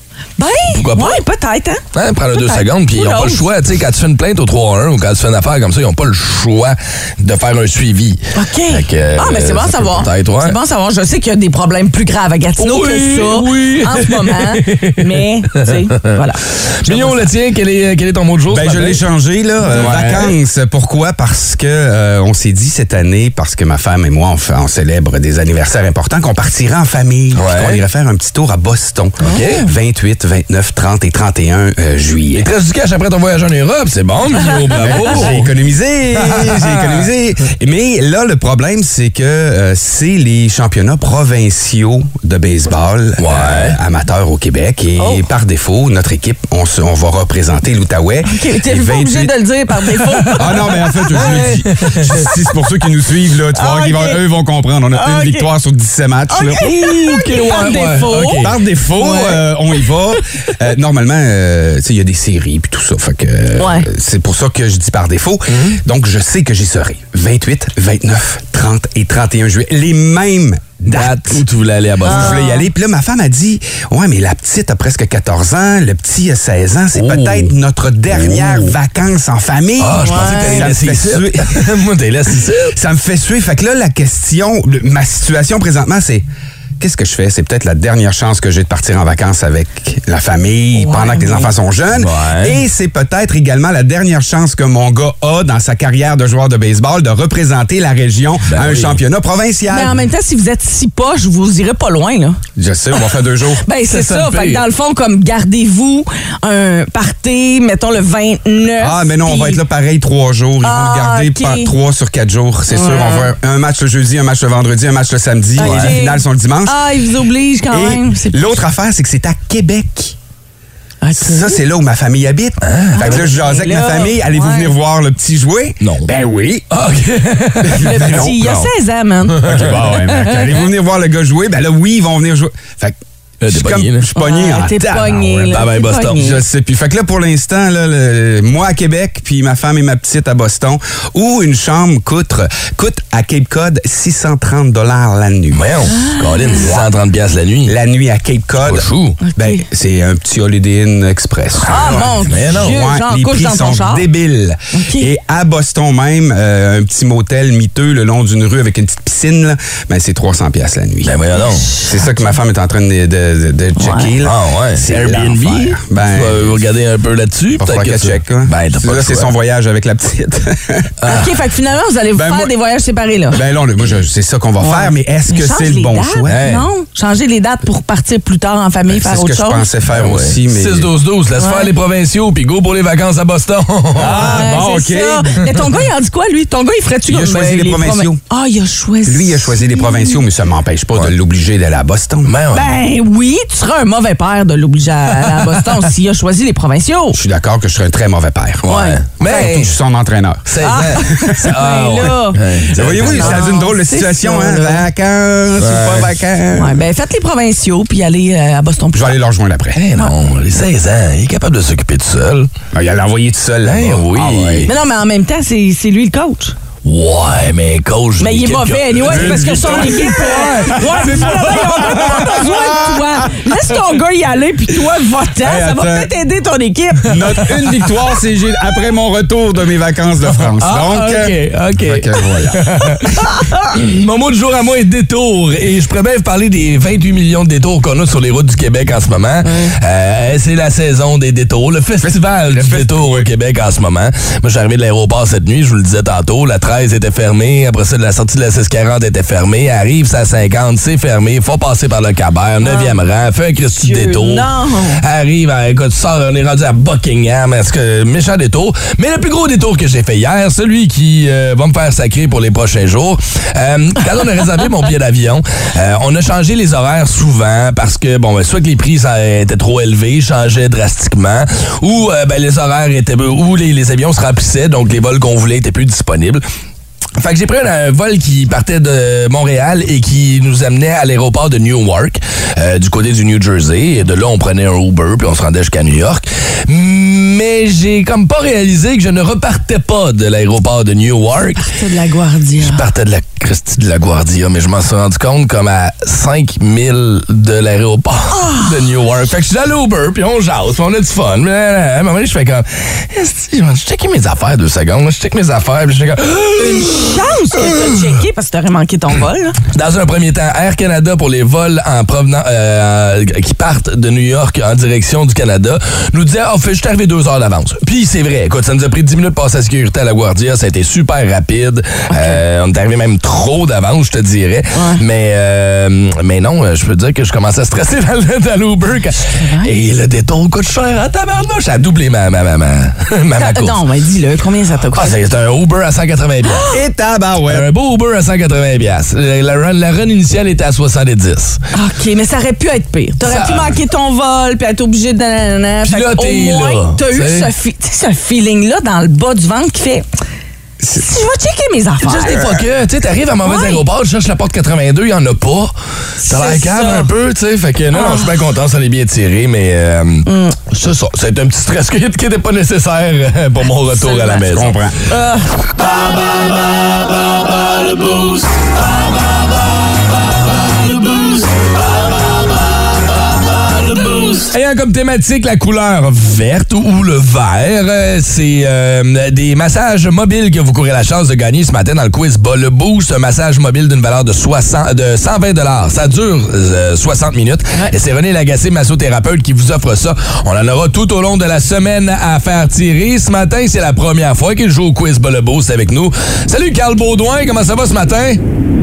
Ben, Pourquoi pas? ouais, peut-être. Hein? Hein, prends le deux Peut-être. secondes, puis ils n'ont Who pas le knows? choix. Tu sais, quand tu fais une plainte au 3-1 ou quand tu fais une affaire comme ça, ils n'ont pas le choix de faire un suivi. Fait OK. que, ah, mais c'est euh, bon à ça peut savoir. Peut-être, ouais. C'est bon à savoir. Je sais qu'il y a des problèmes plus graves à Gatineau Oui, que ça oui. en ce moment. Mais, tu sais, voilà. Mignon, le tien, quel est, euh, quel est ton mot de jour? Ben, ce je matin? l'ai changé, là. Euh, Ouais. Vacances. Pourquoi? Parce que euh, on s'est dit cette année, parce que ma femme et moi, on, fait- on célèbre des anniversaires importants, qu'on partira en famille. puis Ouais. qu'on irait faire un petit tour à Boston. 28, 29, 30 et 31 euh, Il juillet. Hein? te reste du cash après ton voyage en Europe. C'est bon, Mignon, bravo. J'ai économisé, j'ai économisé. Mais là, le problème, c'est que euh, c'est les championnats provinciaux de baseball euh, Ouais. amateurs au Québec. Et par défaut, notre équipe, on, se- on va représenter l'Outaouais. T'es Et pas obligé 28 de le dire par défaut. Ah non, mais en fait, je le dis. Je- si c'est pour ceux qui nous suivent, là, tu Ah, vois, qu'ils ok. vont- eux vont comprendre. On a Ah, une ok. victoire sur 17 matchs. là. Ok, ouais, par ouais, défaut. ok. Par défaut, euh, on y va. Euh, normalement, euh, tu sais, il y a des séries puis tout ça. Fait que euh, Ouais. c'est pour ça que je dis par défaut. Mhm. Donc je sais que j'y serai. 28, 29, 30 et 31 juillet. Les mêmes date. Où tu voulais aller à Boston? Je voulais Ah. y aller. Puis là, ma femme a dit Ouais, mais la petite a presque 14 ans, le petit a 16 ans, c'est Oh. peut-être notre dernière Oh. vacances en famille. Ah, je pensais que t'allais Ça me laisser fait ici. suer. Moi, t'es laissé ici. Ça me fait suer. Fait que là, la question, le- ma situation présentement, c'est qu'est-ce que je fais? C'est peut-être la dernière chance que j'ai de partir en vacances avec la famille pendant que les enfants sont jeunes. Ouais. Et c'est peut-être également la dernière chance que mon gars a dans sa carrière de joueur de baseball de représenter la région Ben à un oui. championnat provincial. Mais Ben, en même temps, si vous êtes si poche, vous irez pas loin, là. Je sais, on va faire deux jours. Ben, C'est c'est ça, ça. le Fait que pire. dans le fond, comme gardez-vous un party, mettons le 29. Ah, mais non, on va puis- être là pareil trois jours. Ils vont Ah, le garder ok. par trois sur quatre jours, c'est sûr. Ouais. On va un match le jeudi, un match le vendredi, un match le samedi. Ok. Et les finales sont le dimanche. Ah, ils vous obligent quand même. Et C'est- Ah, l'autre affaire, c'est que c'est à Québec. Ok. Ça, c'est là où ma famille habite. fait que là, je jasais avec ma Ah, ben, là, famille. Allez-vous ouais. venir voir le petit jouer? Non. Ben oui. Ah, OK. Le Ben non, petit, il a non. 16 ans, man. OK, bon, ouais, mec. Allez-vous venir voir le gars jouer? Ben là, oui, ils vont venir jouer. Fait que Là, Euh, je suis t'es comme- pogné, là. je suis pogné Ouais, en Ah, t'es tabarouette. Bah, pogné, là. Bye bye, T'es Boston. pogné. Je sais. Puis, fait que là, pour l'instant, là, le- moi à Québec, puis ma femme et ma petite à Boston, où une chambre coûte, coûte à Cape Cod 630 la nuit. Voyons. Ah. Colin, 130 piastres la nuit. La nuit à Cape Cod. Pas chou. Ben, c'est un petit Holiday Inn Express. Ah, mon Mais non. Dieu, Ouais, genre, les couche prix dans ton sont char. débiles. OK. Et à Boston même, euh, un petit motel miteux le long d'une rue avec une petite piscine, là, ben, c'est 300 pièces la nuit. Ben voyons donc. c'est ça que ma femme est en train de, de- de- de checker. là. Ah ouais. C'est Airbnb. l'enfer. Ben, Ben, tu vas regarder un peu là-dessus. va peut-être falloir que qu'elle tu- check. hein. Ben, t'as pas là, le c'est choix. son voyage avec la petite. Ah. OK, fait que finalement, vous allez vous Ben, faire moi- des voyages séparés, là. ben là, on- moi, je- c'est ça qu'on va faire, mais est-ce Mais que change c'est le les bon dates, choix? Ben, Hey. Non, changer les dates pour partir plus tard en famille, C'est faire ce que autre je chose. pensais faire aussi, mais... 6-12-12, laisse faire Ouais. les provinciaux, puis go pour les vacances à Boston. Ouais, Ah, bon, c'est OK. ça. Mais ton gars, il en dit quoi, lui? Ton gars, il ferait-tu Il a comme, choisi les provi- provinciaux. Ah, il a choisi. Lui, il a choisi les provinciaux, mais ça m'empêche pas de l'obliger d'aller à Boston. Ben, ouais. Ben oui, tu seras un mauvais père de l'obliger à aller à Boston s'il a choisi les provinciaux. Je suis d'accord que je serais un très mauvais père. Ouais. Ben, Mais... Mais- Surtout que je suis son entraîneur. 16 ans. Ah, Ben là. Ça, Voyez-vous, Non, ça a une drôle de c'est situation, ça, hein? là. Vacances ou pas vacances? Ouais, ben faites les provinciaux puis allez euh, à Boston Je plus vais aller tard. le rejoindre après. Eh non, les 16 ans, il est capable de s'occuper tout seul. Ah, Il a l'envoyé tout seul. là-bas. Ben oui. Ah ouais. Mais non, mais en même temps, c'est c'est lui le coach. Ouais, mais coach. Mais il est quelqu'un- mauvais, anyway, c'est parce que son équipe. euh, Ouais, ouais mais finalement, ils ont pas besoin de toi. Laisse ton gars y aller, puis toi, votant, Hey, ça va attends. peut-être aider ton équipe. Notre une victoire, c'est j'ai- après mon retour de mes vacances de France. Ah, Donc, ok, euh, ok. fait que voilà. Mon mot du jour à moi est détour. Et je pourrais bien vous parler des 28 millions de détours qu'on a sur les routes du Québec en ce moment. Euh, c'est la saison des détours, le festival du détour au Québec en ce moment. Moi, je suis arrivé de l'aéroport cette nuit, je vous le disais tantôt. La 13 était fermée. Après ça, la sortie de la 640 était fermée. Arrive, sa 50, c'est fermé. Faut passer par le Cabert, 9e rang. Fait un Christy Ah. Dieu, détour. non. Arrive, euh, écoute, sort, on est rendu à Buckingham. Est-ce que méchant détour? Mais le plus gros détour que j'ai fait hier, celui qui euh, va me faire sacrer pour les prochains jours. euh, quand on a réservé mon billet d'avion, euh, on a changé les horaires souvent parce que bon, ben, soit que les prix ça, étaient trop élevés, changeaient drastiquement, ou euh, ben, les horaires étaient ou les, les avions se remplissaient, donc les vols qu'on voulait étaient plus disponibles. Fait que j'ai pris un, un vol qui partait de Montréal et qui nous amenait à l'aéroport de Newark, euh, du côté du New Jersey. Et de là, on prenait un Uber puis on se rendait jusqu'à New York. Mais j'ai comme pas réalisé que je ne repartais pas de l'aéroport de Newark. C'est de la Guardia. Je partais de la Christie de la Guardia, mais je m'en suis rendu compte comme à 5000 de l'aéroport de Newark. Fait que je suis allé au Uber, puis on jase, puis on a du fun. Mais à un moment donné, je fais comme... Esti, Je checkais mes affaires deux secondes. Je check mes affaires, puis je fais comme... Chance que t'as checké parce que t'aurais manqué ton vol. hein. là. Dans un premier temps, Air Canada pour les vols en provenant euh, qui partent de New York en direction du Canada nous disait oh, fait, je suis arrivé deux heures d'avance. Puis c'est vrai, écoute, ça nous a pris dix minutes de passer à la sécurité à la Guardia, ça a été super rapide. Euh, on est arrivé même trop d'avance, je te dirais. Mais euh, mais non, euh, je peux te dire que je commençais à stresser dans, le- dans l'Uber. quand- Et le détour coûte cher à tabarnouche, à doublé ma ma ma ma, ma, ma course. non, mais dis-le, combien ça t'a Ah, coûté? c'est un Uber à 180 piastres. Et tabarouette. Un beau Uber à 180 piastres. La, la run, la run initiale était à 70. Ah, OK, mais ça aurait pu être pire. T'aurais Ça- pu manquer ton vol, puis être obligé de... Puis Fait là, qu'au t'es moins, là, T'as eu tu sais. ce, fi- tu sais, ce feeling-là dans le bas du ventre qui fait... Si je vais checker mes affaires. Juste des fois que, tu sais, t'arrives à mauvais Ouais. aéroport, tu cherches la porte 82, il y en a pas. Ça l'air C'est calme ça. un peu, tu sais. Fait que non, non, je suis bien content, ça l'est bien tiré, mais euh, Mm. c'est ça. C'est un petit stress qui n'était pas nécessaire euh, pour mon retour à la Je maison. comprends. boost. Ayant hein, comme thématique la couleur verte ou le vert, euh, c'est euh, des massages mobiles que vous courez la chance de gagner ce matin dans le quiz Bas le Boost, un massage mobile d'une valeur de, 60, de 120 dollars. Ça dure euh, 60 minutes et c'est René Lagacé, massothérapeute, qui vous offre ça. On en aura tout au long de la semaine à faire tirer. Ce matin, c'est la première fois qu'il joue au quiz Bas le Boost avec nous. Salut Carl Baudouin, comment ça va ce matin?